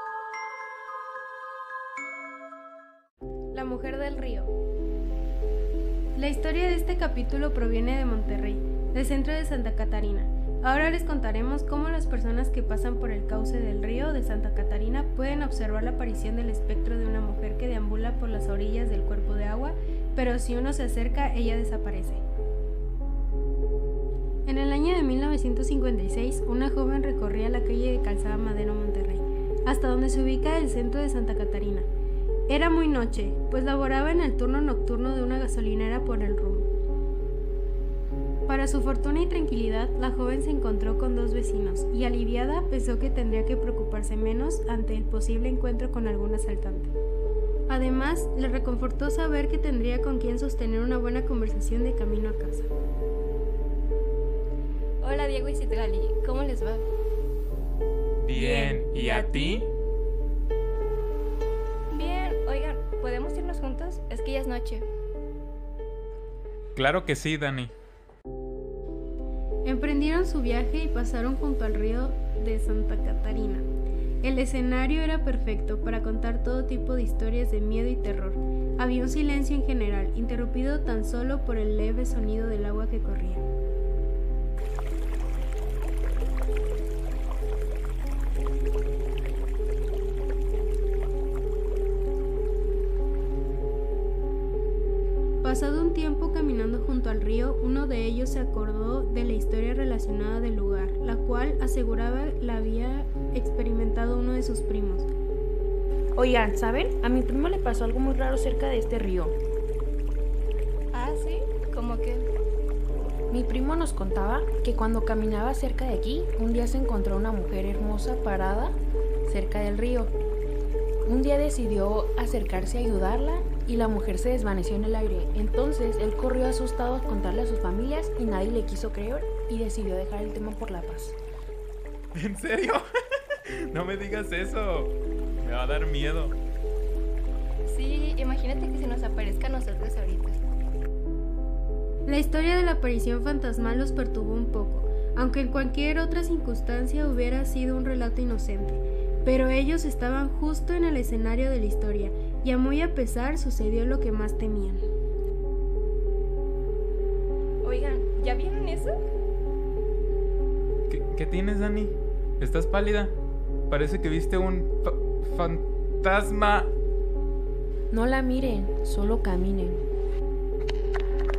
La mujer del río. La historia de este capítulo proviene de Monterrey, del centro de Santa Catarina. Ahora les contaremos cómo las personas que pasan por el cauce del río de Santa Catarina pueden observar la aparición del espectro de una mujer que deambula por las orillas del cuerpo de agua, pero si uno se acerca, ella desaparece. En el año de 1956, una joven recorría la calle de Calzada Madero, Monterrey, hasta donde se ubica el centro de Santa Catarina. Era muy noche, pues laboraba en el turno nocturno de una gasolinera por el rumbo. Para su fortuna y tranquilidad, la joven se encontró con dos vecinos y aliviada pensó que tendría que preocuparse menos ante el posible encuentro con algún asaltante. Además, le reconfortó saber que tendría con quien sostener una buena conversación de camino a casa. Hola Diego y Citlali, ¿cómo les va? Bien, ¿y a ti? Juntos? Es noche. Claro que sí, Dani. Emprendieron su viaje y pasaron junto al río de Santa Catarina. El escenario era perfecto para contar todo tipo de historias de miedo y terror. Había un silencio en general, interrumpido tan solo por el leve sonido del agua que corría. Pasado un tiempo caminando junto al río, uno de ellos se acordó de la historia relacionada del lugar, la cual aseguraba la había experimentado uno de sus primos. Oigan, ¿saben? A mi primo le pasó algo muy raro cerca de este río. Ah, sí, ¿cómo que? Mi primo nos contaba que cuando caminaba cerca de aquí, un día se encontró una mujer hermosa parada cerca del río. Un día decidió acercarse a ayudarla y la mujer se desvaneció en el aire. Entonces él corrió asustado a contarle a sus familias y nadie le quiso creer y decidió dejar el tema por la paz. ¿En serio? no me digas eso. Me va a dar miedo. Sí, imagínate que se nos aparezca a nosotros ahorita. La historia de la aparición fantasmal los perturbó un poco, aunque en cualquier otra circunstancia hubiera sido un relato inocente. Pero ellos estaban justo en el escenario de la historia, y a muy a pesar sucedió lo que más temían. Oigan, ¿ya vieron eso? ¿Qué, qué tienes, Dani? ¿Estás pálida? Parece que viste un fa- fantasma. No la miren, solo caminen.